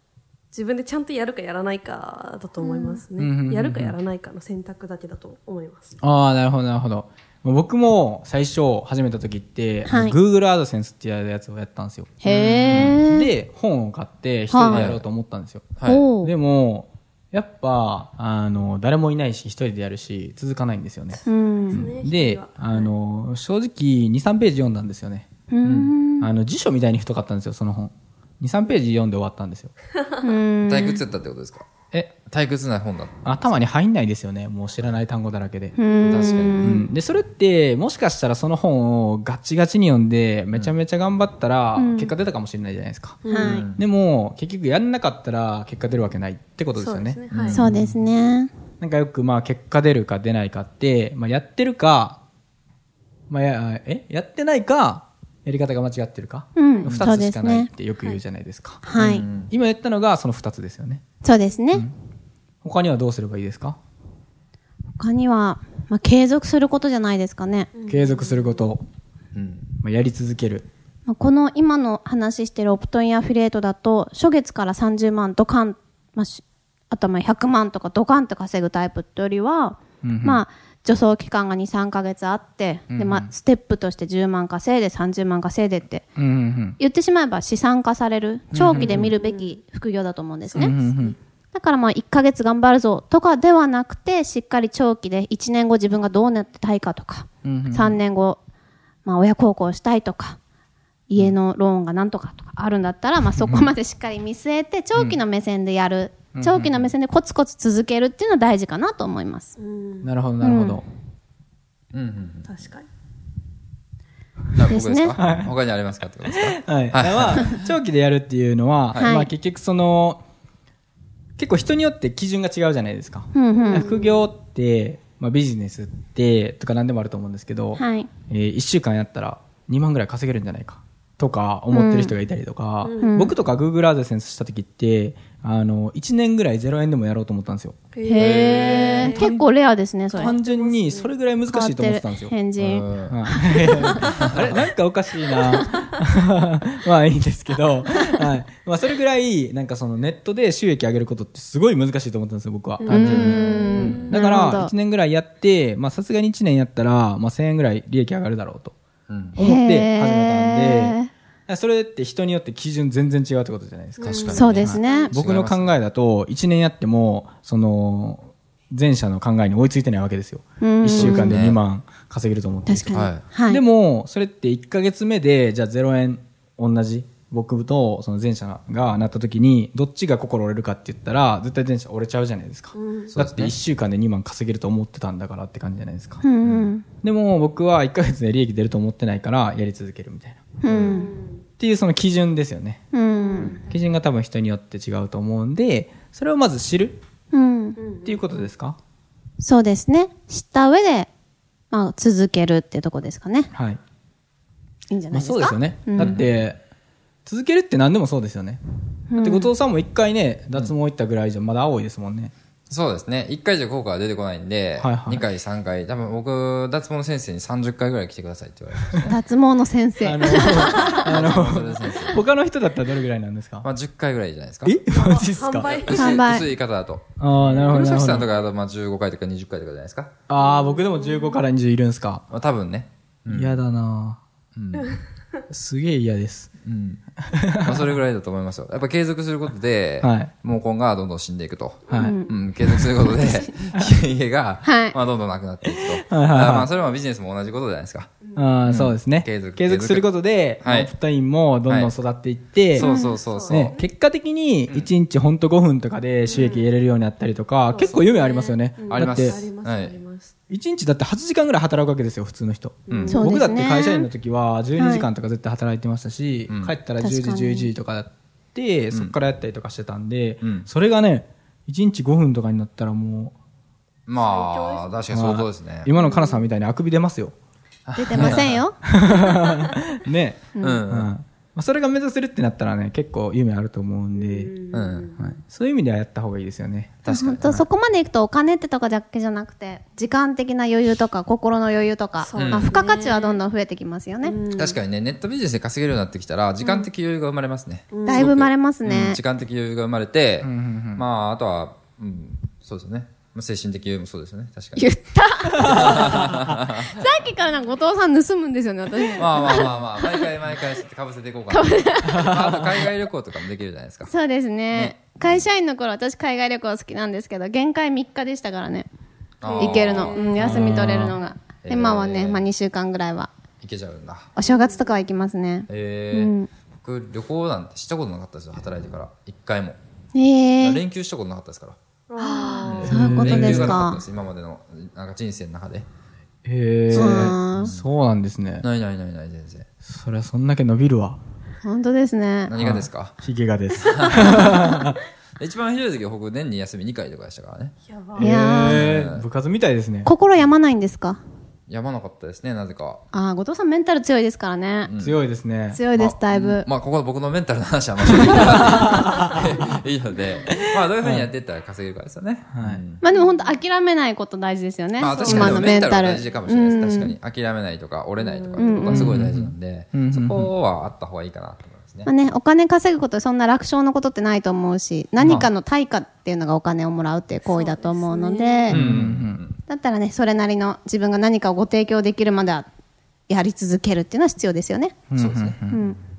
自分でちゃんとやるかやらないかだと思いますね。うんうんうんうんやるかやらないかの選択だけだと思います。ああ、なるほど、なるほど。僕も最初始めた時って、はい Google AdSense っていうやつをやったんですよ。へえ、で、本を買って一人でやろうと思ったんですよ。はい。おでも、やっぱ、あの、誰もいないし、一人でやるし、続かないんですよね。うんうんで、あの、正直、2、3ページ読んだんですよね。うんあの、辞書みたいに太かったんですよ、その本。2、3ページ読んで終わったんですよ。うん退屈だったってことですかえ、退屈な本だった。頭に入んないですよね。もう知らない単語だらけで。うん確かに。うんでそれってもしかしたらその本をガチガチに読んでめちゃめちゃ頑張ったらうん結果出たかもしれないじゃないですか、はいんでも結局やんなかったら結果出るわけないってことですよねね。はい。そうですねなんかよくまあ結果出るか出ないかって、まあ、やってるか、まあ、やえやってないかやり方が間違ってるか、うん二そうつでしすかねないってよく言うじゃないですか、はい、今やったのがその2つですよねそうですね、他にはどうすればいいですか、他には、まあ、継続することじゃないですかね、継続すること、うん。まあ、やり続けるまあこの今の話してるオプトインアフィリエイトだと初月から30万ドカン、まあ、しあとはまあ100万とかドカンと稼ぐタイプってよりは、うんうんまあ助走期間が23ヶ月あって、でまあ、ステップとして10万稼いで30万稼いでってうんうん言ってしまえば資産化される長期で見るべき副業だと思うんですね、うんうんうんだからまあ1ヶ月頑張るぞとかではなくてしっかり長期で1年後自分がどうなってたいかとか、うんうんうん3年後、まあ、親孝行したいとか家のローンがなんとかとかあるんだったら、まあ、そこまでしっかり見据えて長期の目線でやる、長期の目線でコツコツ続けるっていうのは大事かなと思います、うん、なるほどなるほど、うんうん確かに。うん。あ僕ですですねか他にありますかってことですかはい。はいまあ、長期でやるっていうのは、はいまあ結局その、結構人によって基準が違うじゃないですか。うんうん副業って、まあビジネスって、とか何でもあると思うんですけど、はいえー、1週間やったら2万ぐらい稼げるんじゃないか。とか思ってる人がいたりとか、ん僕とか Google アドセンスした時って、あの、1年ぐらい0円でもやろうと思ったんですよ。へえ結構レアですねそれ単純にそれぐらい難しいと思ってたんですよ。変人うんはい あれなんかおかしいな。 まあいいんですけど、はい。まあそれぐらい、なんかそのネットで収益上げることってすごい難しいと思ったんですよ、僕は。単純にんだかなるほどら、1年ぐらいやって、まあさすがに1年やったら、まあ1000円ぐらい利益上がるだろうとうん思って始へめーたんで、それって人によって基準全然違うってことじゃないですか。確かそうですね僕の考えだと、1年やっても、その、前者の考えに追いついてないわけですよ。うん1週間で2万稼げると思ってる確かに、はいはい、でも、それって1ヶ月目で、じゃあ0円同じ、僕とその前者がなった時に、どっちが心折れるかって言ったら、絶対前者折れちゃうじゃないですか。だって1週間で2万稼げると思ってたんだからって感じじゃないですか。うんでも僕は1ヶ月で利益出ると思ってないから、やり続けるみたいな。っうんうんていうその基準ですよね。うん基準が多分人によって違うと思うんで、それをまず知るうんっていうことですかそうですね知った上で、まあ、続けるってとこですかねはい。いいんじゃないまあですか、そうですよね。だって、続けるって何でもそうですよね。だって後藤さんも一回ね、脱毛行ったぐらいじゃまだ青いですもんね。そうですね。1回じゃ効果は出てこないんで、はいはい2回、3回、多分僕、脱毛の先生に30回ぐらい来てくださいって言わ れ脱毛の先生。 あの、あの、ました。先生他の人だったらどれぐらいなんですかまあ10回ぐらいじゃないですか。えマジっす販か売薄い三倍薄い方だと。ああ、なるほどな黒る崎ほさんとど。かだとまあ15回とか20回とかじゃないですか。ああ、僕でも15から20いるんすか。まあ多分ね。嫌だな うん。すげえ嫌です。うん。まあそれぐらいだと思いますよ。やっぱ継続することで、はい毛根がどんどん死んでいくと。はい。うん、継続するこ とで、家が、はいまあどんどんなくなっていくと。はいはいあまあそれはビジネスも同じことじゃないですか。ああ、そうですね。継続継続することで、はいまあプトインもどんどん育っていって、そうそうそうそう。ね、結果的に1日ほんと5分とかで収益得れるようになったりとか、結構夢ありますよね。ありだまっすてあ、ります、はいあります。 1日だって8時間ぐらい働くわけですよ、普通の人。そうですね僕だって会社員の時は12時間とか絶対働いてましたし、うん帰ったら10時確かに11時とかだって、そっからやったりとかしてたんで、うんそれがね1日5分とかになったらもまあ、確かうに相当ですねまあ。今のかなさんみたいにあくび出ます よ出てませんよ。ね、うん。うんまあ、それが目指せるってなったらね結構夢あると思うんで、うん。はい、そういう意味ではやった方がいいですよね確か本に。当そこまでいくとお金ってとかだけじゃなくて時間的な余裕とか心の余裕とか、そうですねまあ、付加価値はどんどん増えてきますよね、確かにね、ネットビジネスで稼げるようになってきたら、時間的余裕が生まれますね。だいぶ生まれますねうん時間的余裕が生まれて、んうんうんまあ、あとは、うん、そうですね。まあ精神的余裕もそうですよね。確かに。言ったさっきからなんか後藤さん盗むんですよね私まあまあまあまあ、毎回毎回かぶせていこうかな。まああと海外旅行とかもできるじゃないですか。そうですね会社員の頃私海外旅行好きなんですけど限界3日でしたからねあー 行けるの、うん、休み取れるのがーで今はえね、ーまあ、2週間ぐらいはいけちゃうんだ。お正月とかは行きますねえー僕、旅行なんてしたことなかったですよ。働いてから。一回も。ええ連休したことなかったですから。そういうこと連で休すがなかったかです。今までの、なんか人生の中で。へえうんそうなんですねないないないない、全然。そりゃそんだけ伸びるわ本当ですね何がですかヒゲがです一番ひどい時は僕、年に休み2回とかでしたからね。やばいやーへー部活みたいですね心病まないんですかやまなかったですね、なぜか。ああ、後藤さんメンタル強いですからね。強いですね強いです、だいぶ。まあ、ここは僕のメンタルの話はまあ正直いいので、まあ、どういうふうにやっていったら稼げるかですよね。はいまあでも本当諦めないこと大事ですよね。まあ、確かに今でのもメメンンタルタはル。大事かもしれないです。確かに。諦めないとか、折れないとかってことはすごい大事なんで、そこはあった方がいいかなと思いますねまあ。ね、お金稼ぐことそんな楽勝のことってないと思うし、何かの対価っていうのがお金をもらうっていう行為だと思うので、だったらね、それなりの自分が何かをご提供できるまではやり続けるっていうのは必要ですよね。そうですね。うん。